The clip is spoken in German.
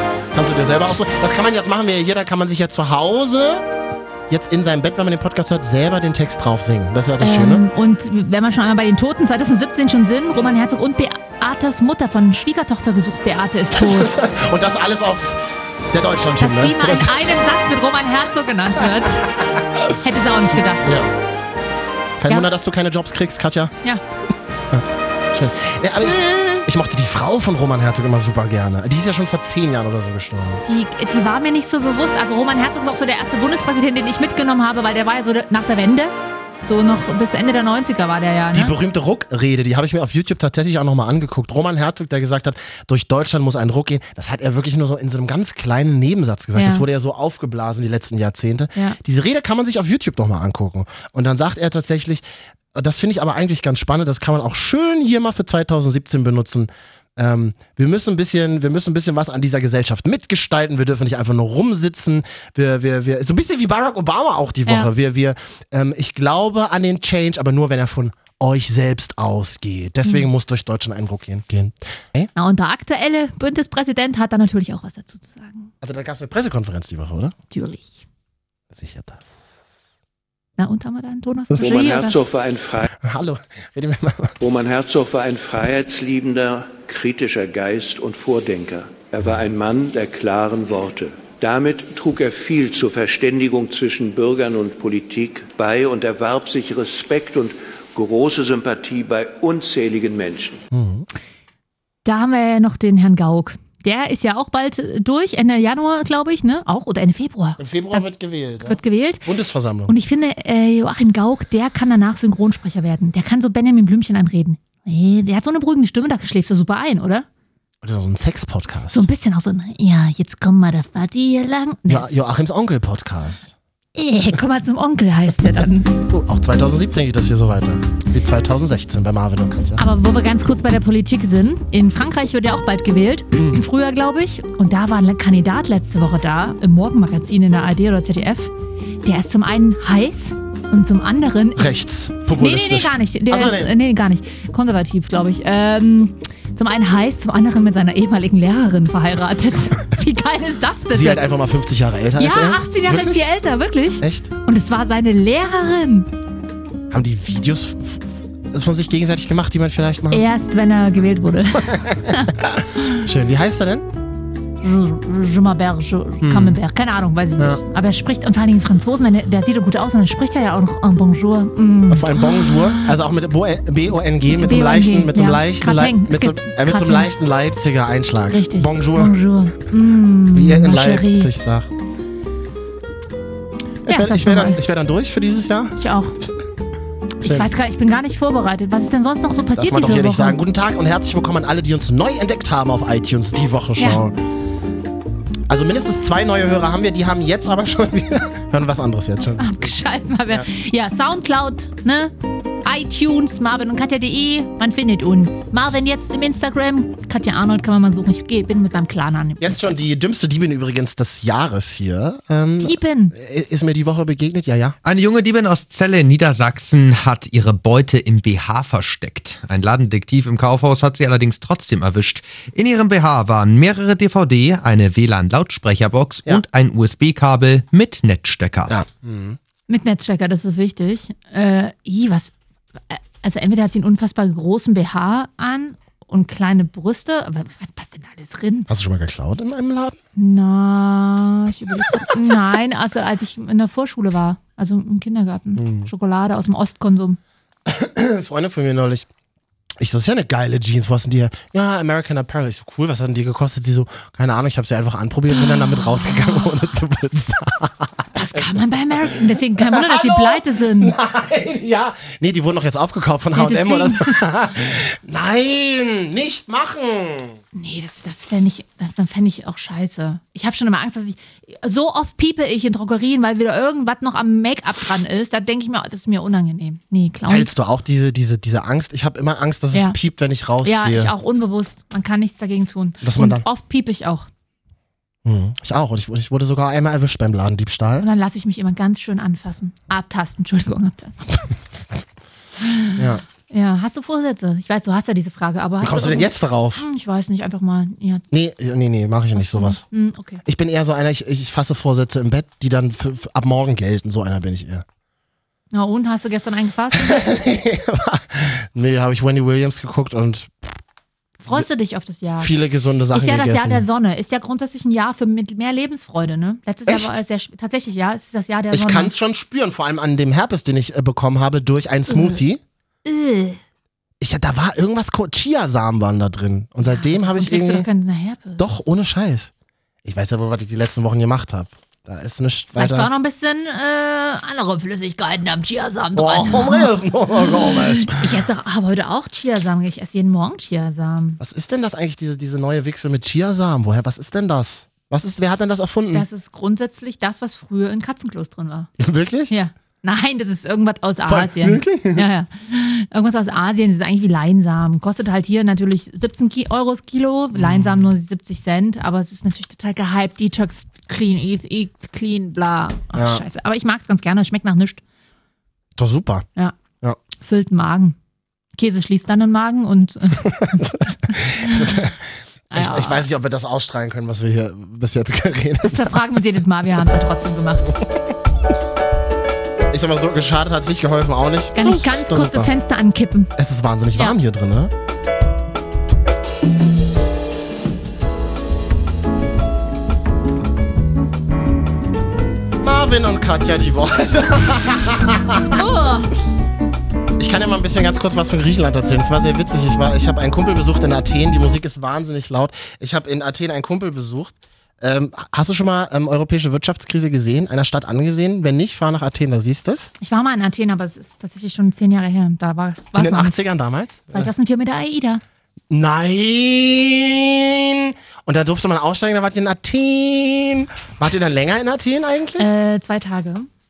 Kannst du dir selber auch so. Das kann man jetzt machen, wir hier, da kann man sich ja zu Hause, jetzt in seinem Bett, wenn man den Podcast hört, selber den Text drauf singen. Das ist ja das Schöne. Ähm, und wenn wir schon einmal bei den Toten 2017 schon sind, Roman Herzog und Beates Mutter von Schwiegertochter gesucht, Beate ist tot. Und das alles auf der Dass Deutschland-Hymne. die mal in einem Satz mit Roman Herzog genannt wird. Hätte sie auch nicht gedacht. Ja. Kein Ja. Wunder, dass du keine Jobs kriegst, Katja. Ja. Schön. Ja, aber ich, Mhm. ich mochte die Frau von Roman Herzog immer super gerne. Die ist ja schon vor zehn Jahren oder so gestorben. Die, die war mir nicht so bewusst. Also Roman Herzog ist auch so der erste Bundespräsident, den ich mitgenommen habe, weil der war ja so de- nach der Wende. So noch bis Ende der 90er war der ja, Die ne? berühmte Ruckrede, die habe ich mir auf YouTube tatsächlich auch nochmal angeguckt. Roman Herzog, der gesagt hat, durch Deutschland muss ein Ruck gehen, das hat er wirklich nur so in so einem ganz kleinen Nebensatz gesagt. Ja. Das wurde ja so aufgeblasen die letzten Jahrzehnte. Ja. Diese Rede kann man sich auf YouTube nochmal angucken. Und dann sagt er tatsächlich, das finde ich aber eigentlich ganz spannend, das kann man auch schön hier mal für 2017 benutzen. Ähm, wir müssen ein bisschen, wir müssen ein bisschen was an dieser Gesellschaft mitgestalten. Wir dürfen nicht einfach nur rumsitzen. Wir, wir, wir, so ein bisschen wie Barack Obama auch die Woche. Ja. Wir, wir, ähm, ich glaube an den Change, aber nur wenn er von euch selbst ausgeht. Hm. Deswegen muss durch Deutschland ein Ruck gehen. gehen. Hey? Na, und der aktuelle Bundespräsident hat da natürlich auch was dazu zu sagen. Also da gab es eine Pressekonferenz die Woche, oder? Natürlich. Sicher das. Na, und haben wir da einen Donas Das ist Roman Jury, oder? Herzog war ein, frei Hallo, reden wir mal. Roman Herzog war ein freiheitsliebender, kritischer Geist und Vordenker. Er war ein Mann der klaren Worte. Damit trug er viel zur Verständigung zwischen Bürgern und Politik bei und erwarb sich Respekt und große Sympathie bei unzähligen Menschen. Da haben wir ja noch den Herrn Gauck. Der ist ja auch bald äh, durch, Ende Januar, glaube ich, ne? Auch oder Ende Februar Im Februar wird gewählt. wird gewählt. Bundesversammlung. Und ich finde, äh, Joachim Gauck, der kann danach Synchronsprecher werden. Der kann so Benjamin Blümchen anreden. Nee, der hat so eine beruhigende Stimme, da schläfst du super ein, oder? Das ist so ein Sex-Podcast. So ein bisschen auch so ein, ja, jetzt komm mal der Vati hier lang. Nee, ja, Joachims Onkel-Podcast. eh, komm mal zum Onkel heißt der dann. Oh, auch 2017 geht das hier so weiter. Wie 2016 bei Marvin und Katja. Aber wo wir ganz kurz bei der Politik sind, in Frankreich wird ja auch bald gewählt, im Frühjahr glaube ich. Und da war ein Kandidat letzte Woche da, im Morgenmagazin in der ARD oder ZDF. Der ist zum einen heiß, Und zum anderen Rechts. Nee, nee, nee, Populistisch. gar nicht. Der Ach so, ist, nee. gar nicht. Konservativ, glaube ich. Ähm, zum einen heiß, zum anderen mit seiner ehemaligen Lehrerin verheiratet. Wie geil ist das bitte? Sie halt einfach mal 50 Jahre älter ja, als er. 18 Jahre ist Wirklich? sie älter, wirklich. Echt? Und es war seine Lehrerin. Haben die Videos f- f- von sich gegenseitig gemacht, die man vielleicht machen? Erst wenn er gewählt wurde. Schön. Wie heißt er denn? Jumabert, Camembert, keine Ahnung, weiß ich nicht. Hm. Ja. Aber er spricht, und vor allen Dingen Franzosen, wenn er, der sieht doch gut aus, und dann spricht er ja auch noch en Bonjour. Mm. Vor allem Bonjour. Also auch mit Bo- B-O-N-G, mit so einem B-O-N-G, leichten, mit so einem ja. leichten, Lei- Gratin. Es mit so, gibt äh, mit so einem Gratin. leichten Leiipziger Einschlag. Richtig. Bonjour. Bonjour. Mm, Wie ihr in ma chérie. Leipzig sagt. Ich Ja, wär- sag ich wäre mal. dann, ich wär dann durch für dieses Jahr. Ich auch. Ich Schön. weiß gar nicht, ich bin gar nicht vorbereitet. Was ist denn sonst noch so Darf passiert man doch diese hier Woche? nicht sagen. Guten Tag und herzlich willkommen an alle, die uns neu entdeckt haben auf iTunes, die Wochenschau. Also mindestens zwei neue Hörer haben wir, die haben jetzt aber schon wieder. Hören was anderes jetzt schon. Abgeschaltet mal wer. Ja. Soundcloud, ne? iTunes, Marvin und Katja.de, man findet uns. Marvin jetzt im Instagram, Katja Arnold kann man mal suchen. Ich geh, bin mit meinem Clan an. Jetzt schon die dümmste Diebin übrigens des Jahres hier. Ähm, Diepen. ist mir die Woche begegnet, ja, ja. Eine junge Diebin aus Celle in Niedersachsen hat ihre Beute im BH versteckt. Ein Ladendetektiv im Kaufhaus hat sie allerdings trotzdem erwischt. In ihrem BH waren mehrere DVD, eine WLAN-Lautsprecherbox Ja. und ein USB-Kabel mit Netzstecker. Ja. Mit Netzstecker, das ist wichtig. Äh, i, was? äh, Also entweder hat sie einen unfassbar großen BH an und kleine Brüste, aber was passt denn da alles drin? Hast du schon mal geklaut in einem Laden? Na, ich überleg grad. Nein, also als ich in der Vorschule war, also im Kindergarten. Schokolade aus dem Ostkonsum. Freunde von mir neulich. Ich so, das ist ja eine geile Jeans, wo hast du die her? Ja, American Apparel. Ich so, cool, was hat denn die gekostet? Sie so, keine Ahnung, ich habe sie einfach anprobiert und bin dann damit rausgegangen, ohne zu bezahlen. Das kann man bei American. Deswegen kein Wunder, dass sie pleite sind. ja. Nee, die wurden doch jetzt aufgekauft von Ja, H&M oder so. deswegen. Nein, nicht machen. Nee, das, das fände ich, das, dann fänd ich auch scheiße. Ich habe schon immer Angst, dass ich. So oft piepe ich in Drogerien, weil wieder irgendwas noch am Make-up dran ist. Da denke ich mir, das ist mir unangenehm. Nee, Clown. Teilst du auch diese, diese, diese Angst? Ich habe immer Angst, dass Ja. es piept, wenn ich rausgehe. Ja, ich auch unbewusst. Man kann nichts dagegen tun. Dass man Und dann- oft piepe ich auch. Mhm. Ich auch. Und ich, ich wurde sogar einmal erwischt beim Und Ladendiebstahl. dann lasse ich mich immer ganz schön anfassen. Abtasten, Entschuldigung, abtasten. Ja. Ja, hast du Vorsätze? Ich weiß, du hast ja diese Frage, aber. Wie kommst du denn jetzt darauf? Ich weiß nicht, einfach mal. Ja. Nee, nee, nee, mache ich nicht sowas. Hm, okay. Ich bin eher so einer, ich, ich fasse Vorsätze im Bett, die dann für, für ab morgen gelten. So einer bin ich eher. Na und, hast du gestern eingefasst? Nee, habe ich Wendy Williams geguckt und Freust du dich auf das Jahr? viele gesunde Sachen Ist ja das gegessen. Jahr der Sonne. Ist ja grundsätzlich ein Jahr für mit mehr Lebensfreude, ne? Letztes Echt? Jahr war es sehr. sch- Tatsächlich, ja, es ist das Jahr der ich Sonne. kann es schon spüren, vor allem an dem Herpes, den ich äh, bekommen habe durch Mhm. einen Smoothie. Äh. Ich, da war irgendwas, ko- Chiasamen waren da drin. Und seitdem habe Sonst ich kriegst du doch irgendwie... keinen Herpes. Doch, ohne Scheiß. Ich weiß ja wohl, was ich die letzten Wochen gemacht habe. Da ist nichts Vielleicht war weiter... noch ein bisschen äh, andere Flüssigkeiten am Chiasamen Boah, dran. Oh, warum redest du noch so komisch? Ich esse doch aber heute auch Chiasamen. Ich esse jeden Morgen Chiasamen. Was ist denn das eigentlich, diese, diese neue Wichse mit Chiasamen? Woher, was ist denn das? Was ist, wer hat denn das erfunden? Das ist grundsätzlich das, was früher in Katzenklos drin war. Wirklich? Ja. Nein, das ist irgendwas aus allem Asien. wirklich? Ja, ja. Irgendwas aus Asien, das ist eigentlich wie Leinsamen. Kostet halt hier natürlich 17 Ki Euro das Kilo, Leinsamen nur 70 Cent, aber es ist natürlich total gehypt. Detox, clean, eat, eat clean, bla. Ach, Ja. scheiße. Aber ich mag es ganz gerne, es schmeckt nach nichts. Doch super. Ja. Ja. Füllt den Magen. Käse schließt dann den Magen und. Ich, ich weiß nicht, ob wir das ausstrahlen können, was wir hier bis jetzt geredet haben. Das verfragen wir uns jedes Mal, wir haben es ja trotzdem gemacht. Ich sag mal so, geschadet hat es nicht, geholfen auch nicht. Kann ich Das- ganz das kurz das super. Fenster ankippen? Es ist wahnsinnig warm hier drin, ne? Marvin und Katja, die Worte. Oh, Ich kann ja mal ein bisschen ganz kurz was von Griechenland erzählen. Das war sehr witzig. Ich, war- ich habe einen Kumpel besucht in Athen. Die Musik ist wahnsinnig laut. Ich habe in Athen einen Kumpel besucht. Ähm, hast du schon mal ähm, europäische Wirtschaftskrise gesehen, einer Stadt angesehen? Wenn nicht, fahr nach Athen, da siehst du es. ich war mal in Athen, aber es ist tatsächlich schon zehn Jahre her. Da war es In den noch nicht. 80ern damals? 2004 mit der AIDA. Nein! Und da durfte man aussteigen, da wart ihr in Athen. Wart ihr dann länger in Athen eigentlich? Äh, zwei Tage.